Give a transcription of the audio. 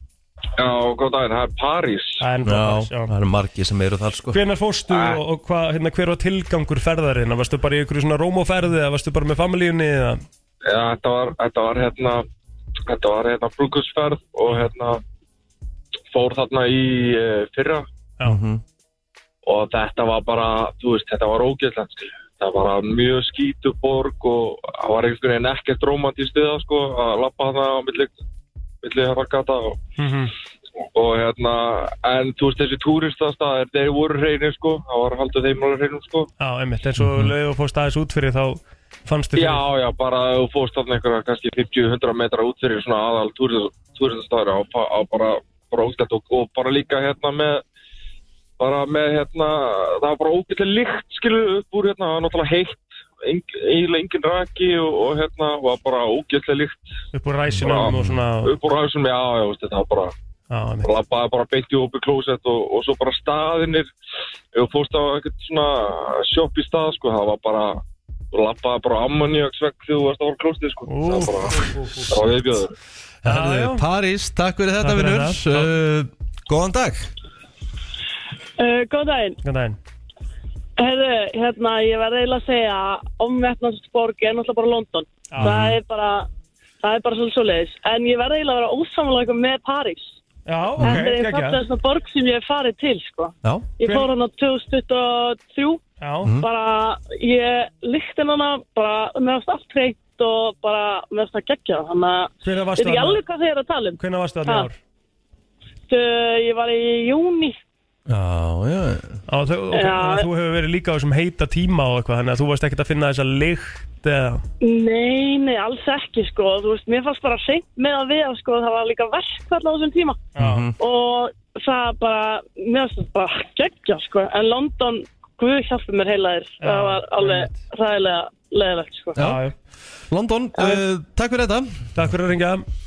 Já, góð daginn, það er París. Það er nú bara þess, það eru margir sem eru þar sko. Hvenar fórstu Ah. og, og hva, hérna, hver var tilgangur ferðarinn? Varstu bara í ykkur svona rómóferði eða varstu bara með familíunni? Eða? Já, þetta var, þetta var hérna, þetta var hérna brúkusferð og hérna fór þarna í uh, fyrra Já. og þetta var bara, þú veist, þetta var ógeðland, skilju. Það var bara mjög skítuborg og það var einhvern veginn ekkert romantíst við það, sko, að lappa þarna á milli, milli hérna gata og, og hérna, en þú veist, þessi túristastæðir, þeir voru hreinir, sko, það var haldið þeim alveg hreinum, sko. Já, einmitt, eins og Mhm. mm -hmm. lög og fórst aðeins út fyrir þá fannstu fyrir. Já, já, bara ef þú fórst þarna einhverja kannski 50-100 metra út fyrir svona aðal túristastæður og, fa- og bara bróðgætt og, og bara líka hérna með bara með hérna, það var bara ógætlega lykt skilu upp úr hérna, það var náttúrulega heitt eng- eiginlega engin raki og, og hérna var bara ógætlega lykt upp úr ræsinum Já. og svona. upp úr hásum, já, já, veist, þetta var bara Já, einmitt. bara labbaði bara beint í opið klósett og, og svo bara staðinir ef þú fórst á eitthvað svona sjopp í stað sko, það var bara þú labbaði bara ammoníaksvegg þegar þú varst á klósettið sko, Ú. það var bara það var viðbjöður Já, já. Herðu, París, takk fyrir þetta Takk fyrir vinnur þetta. uh, Góðan dag Uh, góð daginn. Góðan daginn. Herðu, hérna, ég verði eiginlega að segja omvettnast borg er náttúrulega bara London. Ah. Það er bara, það er bara svolítið svoleiðis. En ég verði eiginlega að vera ósamlega með París. Já, ok, Þetta er einn geggjað. fallegasta borg sem ég hef farið til, sko. Já, Mhm. Ég Hver- Mhm. fór hann á 2023, Já, bara, ég líkti hann bara, meðast allt reynt fínt og bara með það geggja þannig að Hvenær ég varstu veit ekki þarna? alveg hvað þið er að tala um Hvenær varstu þarna í Ha. ár? uh, ég var í júni Já, já Á, þau, ok, Já. þannig að þú hefur verið líka á þessum heita tíma og eitthvað þannig að þú varst ekkert að finna þessa lykt eða nei, nei, alls ekki sko þú veist, mér fannst bara seint með að við sko, það var líka verkfall á þessum tíma Já. og það bara mér finnst það bara geggja sko en London, guð hjálpi mér heila þér Já, það var alveg einmitt. ræðilega leðilegt sko Já, já. London, uh, takk fyrir þetta Takk fyrir að ringa